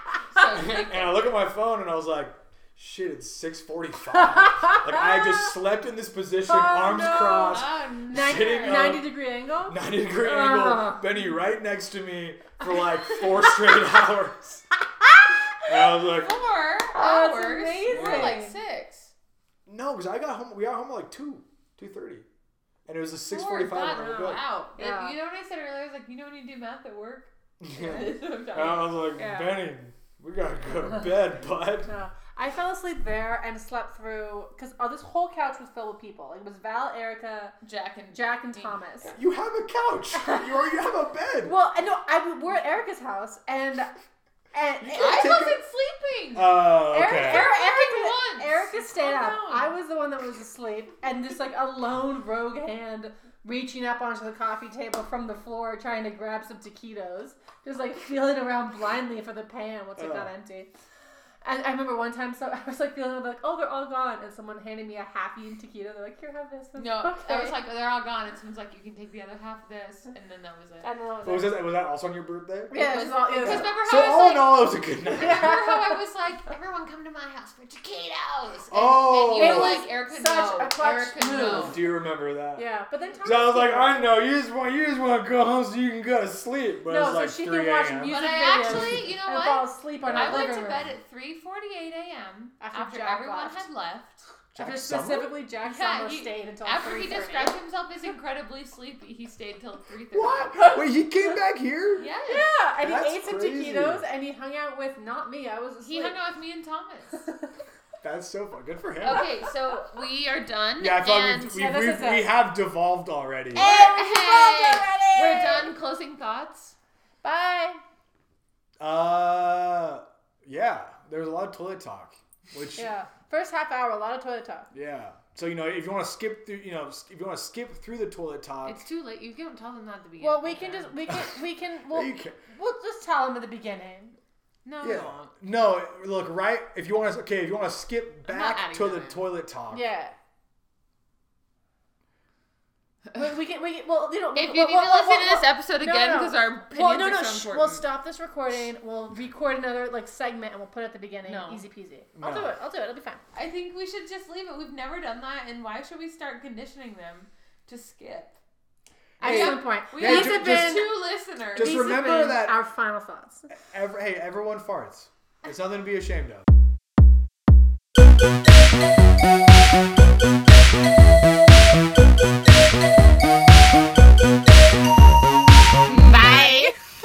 and I look at my phone, and I was like. Shit, it's six forty-five. like I just slept in this position, arms Oh, no. crossed, Oh, sitting up, Ninety degree angle. 90 degree Ah. angle, Benny right next to me for like four straight hours. And I was like, four that's hours. We're amazing. like six. no, because I got home. We got home at like two, two thirty, and it was a six Four, that forty-five when I woke up. Wow. And Yeah. You know what I said earlier? It's Like you know when you do math at work. Yeah. Um, That's what I'm talking And about. I was like, Yeah. Benny, we gotta go to bed, bud. No. I fell asleep there and slept through because oh, this whole couch was filled with people. It was Val, Erica, Jack and Jack, and Dean. Thomas. You have a couch. You already have a bed. Well, no, I we're at Erica's house and and. I Take wasn't it- sleeping. Oh, Eric, okay. Eric, Fucking Erica, once. Erica stayed Calm up. down. I was the one that was asleep, and just like a lone rogue hand reaching up onto the coffee table from the floor, trying to grab some taquitos, just like feeling around blindly for the pan once it got Oh. empty. And I remember one time, so I was like feeling like, oh, they're all gone, and someone handed me a half-eaten taquito. They're like, here, have this. I'm No, okay. I was like, they're all gone, and someone's like, you can take the other half of this, and then that was it. and then I was What was like, that? Was that also on your birthday? yeah, it was all, it was- Because remember how So I was all like, in all, it was a good night. Remember how I was like, everyone come to my house for taquitos. And, Oh. and you It were was like, Erica, such no. a clutch Erica, no. Do you remember that? Yeah, but then Thomas So I was like, came I out. know you just want you just want to go home so you can go to sleep, but No, it's so like she can three watch a.m. But I music videos actually, you know and what? fall asleep on I our went to living room. bed at 3:48 a.m. After after, Jack everyone left. had left. Jack After Summer? specifically Jack Yeah, Summer he- stayed until After he 3:30. described himself as incredibly sleepy, he stayed till 3:30. What? Wait, he came back here? Yes. Yeah, and That's he ate some crazy. taquitos and he hung out with not me. I was He asleep. hung out with me and Thomas. That's so fun. Good for him. Okay, so we are done. Yeah, I thought and we've, we Yeah, this we've, is we it. have devolved already. Hey, we're done. Closing thoughts. Bye. Uh, yeah, there was a lot of toilet talk, which yeah. Yeah. First half hour, a lot of toilet talk. So you know, if you want to skip through, you know, if you want to skip through the toilet talk, It's too late. You can't tell them that at the beginning. Uh, Well, we can just we can we can we'll, you can- we'll just tell him at the beginning. no. yeah, no, look, right? If you want to, okay, if you want to skip not back adding to that the in. toilet talk, Yeah. we, we can we can, well you know If you well, need well, to well, listen to well, this episode no, again no. because our opinions Well, no, no. are so sh- important. we'll stop this recording. We'll record another like segment, and we'll put it at the beginning. No. Easy peasy. I'll No. do it. I'll do it. It'll be fine. I think we should just leave it. We've never done that, and why should we start conditioning them to skip? At Hey, some point, We Yeah, have ju- have just- two listeners. just these remember have been that- our final thoughts. ev- hey, everyone farts. It's nothing to be ashamed of.